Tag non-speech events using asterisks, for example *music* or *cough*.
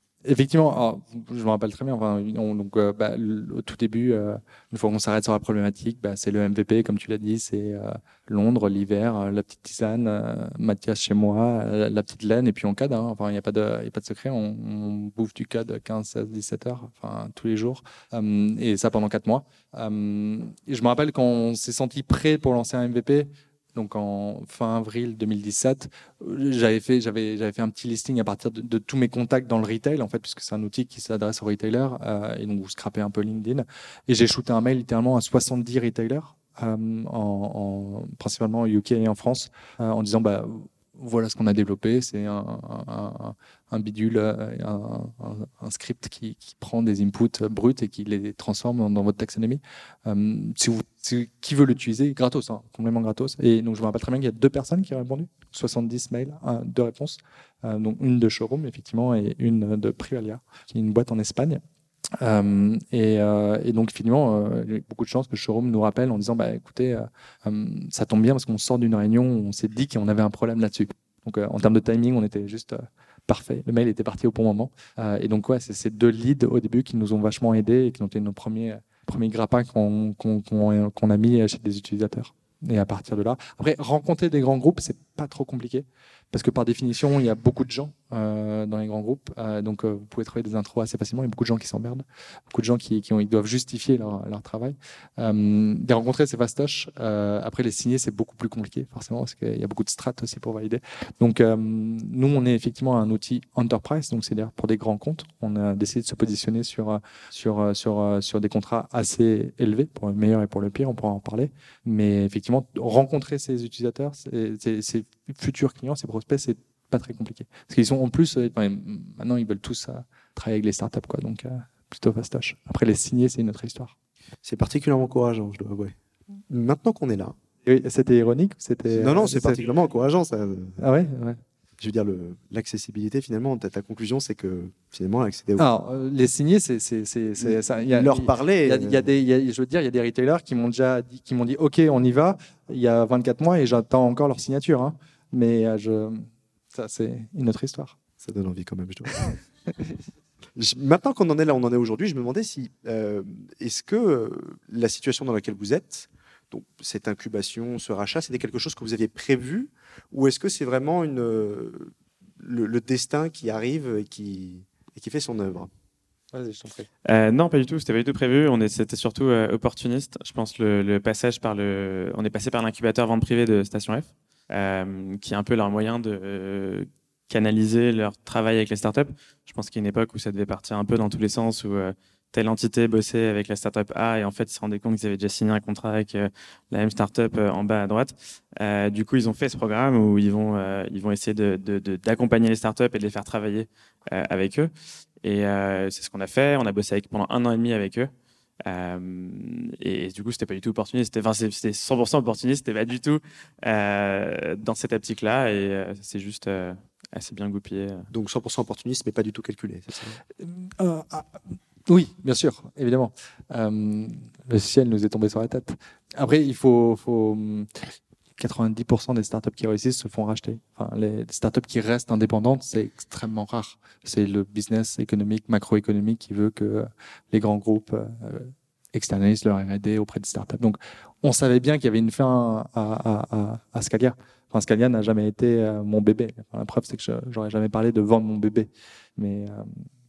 Effectivement, je me rappelle très bien. Enfin, donc, euh, bah, au tout début, euh, une fois qu'on s'arrête sur la problématique, bah, c'est le MVP, comme tu l'as dit, c'est euh, Londres, l'hiver, la petite tisane, Mathias chez moi, la, petite laine, et puis on cade. Hein. Enfin, il n'y a, pas de, a pas de secret. On, on, bouffe du cad 15, 16, 17 heures, enfin, tous les jours, et ça pendant 4 mois. et je me rappelle quand on s'est senti prêt pour lancer un MVP, donc en fin avril 2017, j'avais fait, j'avais, fait un petit listing à partir de, tous mes contacts dans le retail, en fait, puisque c'est un outil qui s'adresse aux retailers, euh, et donc vous scrapez un peu LinkedIn. Et j'ai shooté un mail littéralement à 70 retailers, euh, en, principalement au UK et en France, euh, en disant bah, voilà ce qu'on a développé. C'est un, bidule, euh, un, script qui, prend des inputs bruts et qui les transforme dans, votre taxonomie. Euh, qui veut l'utiliser, gratos, hein, complètement gratos. Et donc, je me rappelle très bien qu'il y a deux personnes qui ont répondu, 70 mails, deux réponses. Euh, donc, une de Showroom, effectivement, et une de Privalia, qui est une boîte en Espagne. Euh, euh, et, donc finalement, euh, a beaucoup de chances que showroom nous rappelle en disant bah écoutez, ça tombe bien parce qu'on sort d'une réunion où on s'est dit qu'on avait un problème là-dessus. Donc en termes de timing, on était juste parfait. Le mail était parti au bon moment. et donc ouais, c'est ces deux leads au début qui nous ont vachement aidés et qui ont été nos premiers premiers grappins qu'on a mis chez des utilisateurs. Et à partir de là, après rencontrer des grands groupes, c'est pas trop compliqué parce que par définition, il y a beaucoup de gens euh, dans les grands groupes. Euh, donc, euh, vous pouvez trouver des intros assez facilement. Il y a beaucoup de gens qui s'emmerdent, beaucoup de gens qui, qui ont, ils doivent justifier leur, leur travail. Euh, les rencontrer, c'est fastoche. Euh, après, les signer, c'est beaucoup plus compliqué, forcément, parce qu'il y a beaucoup de strates aussi pour valider. Donc, nous, on est effectivement un outil enterprise, donc c'est-à-dire pour des grands comptes. On a décidé de se positionner sur, sur, sur, sur des contrats assez élevés, pour le meilleur et pour le pire, on pourra en parler. Mais effectivement, rencontrer ces utilisateurs, ces futurs clients, ces prospects, c'est pas très compliqué. Parce qu'ils sont en plus, euh, maintenant ils veulent tous euh, travailler avec les startups, quoi, donc euh, plutôt fastoche. Après, les signer, c'est une autre histoire. C'est particulièrement encourageant, je dois avouer. Maintenant qu'on est là. c'était ironique c'était, Non, non, c'est particulièrement encourageant. Ça. Ah ouais, ouais. Je veux dire, l'accessibilité, finalement, ta, ta conclusion, c'est que finalement, accéder au... Alors, les signer, c'est. Y a, Leur parler. Il y, a, des, je veux dire, il y a des retailers qui m'ont déjà dit, qui m'ont dit OK, on y va, il y a 24 mois et j'attends encore leur signature. Hein. Mais je, ça, c'est une autre histoire. Ça donne envie quand même, je dois. *laughs* Maintenant qu'on en est là, on en est aujourd'hui, je me demandais si euh, est-ce que euh, la situation dans laquelle vous êtes, donc cette incubation, ce rachat, c'était quelque chose que vous aviez prévu, ou est-ce que c'est vraiment une, euh, le, destin qui arrive et qui, et qui fait son œuvre? Euh, non, pas du tout. C'était pas du tout prévu. On c'était surtout opportuniste. Je pense le, le, passage par le, on est passé par l'incubateur vente privée de Station F. Euh, qui est un peu leur moyen de euh, canaliser leur travail avec les startups. Je pense qu'il y a une époque où ça devait partir un peu dans tous les sens, où euh, telle entité bossait avec la startup A et en fait ils se rendaient compte qu'ils avaient déjà signé un contrat avec la même startup en bas à droite. du coup, ils ont fait ce programme où ils vont, ils vont essayer d'accompagner de, les startups et de les faire travailler avec eux. Et c'est ce qu'on a fait. On a bossé avec, pendant un an et demi avec eux. Euh, et du coup, c'était pas du tout opportuniste. C'était, enfin, c'était 100% opportuniste. C'était pas du tout euh, dans cette optique-là. Et euh, c'est juste assez bien goupillé. Donc 100% opportuniste, mais pas du tout calculé, c'est ça? Ah, Oui, bien sûr, évidemment. le ciel nous est tombé sur la tête. Après, il faut, faut 90% des startups qui réussissent se font racheter. Les startups qui restent indépendantes, c'est extrêmement rare. C'est le business économique, macroéconomique qui veut que les grands groupes euh, externalisent leur R&D auprès de startups. Donc, on savait bien qu'il y avait une fin à, à, à, Scalia. Enfin, Scalia n'a jamais été euh, mon bébé. la preuve, c'est que j'aurais jamais parlé de vendre mon bébé. Mais euh,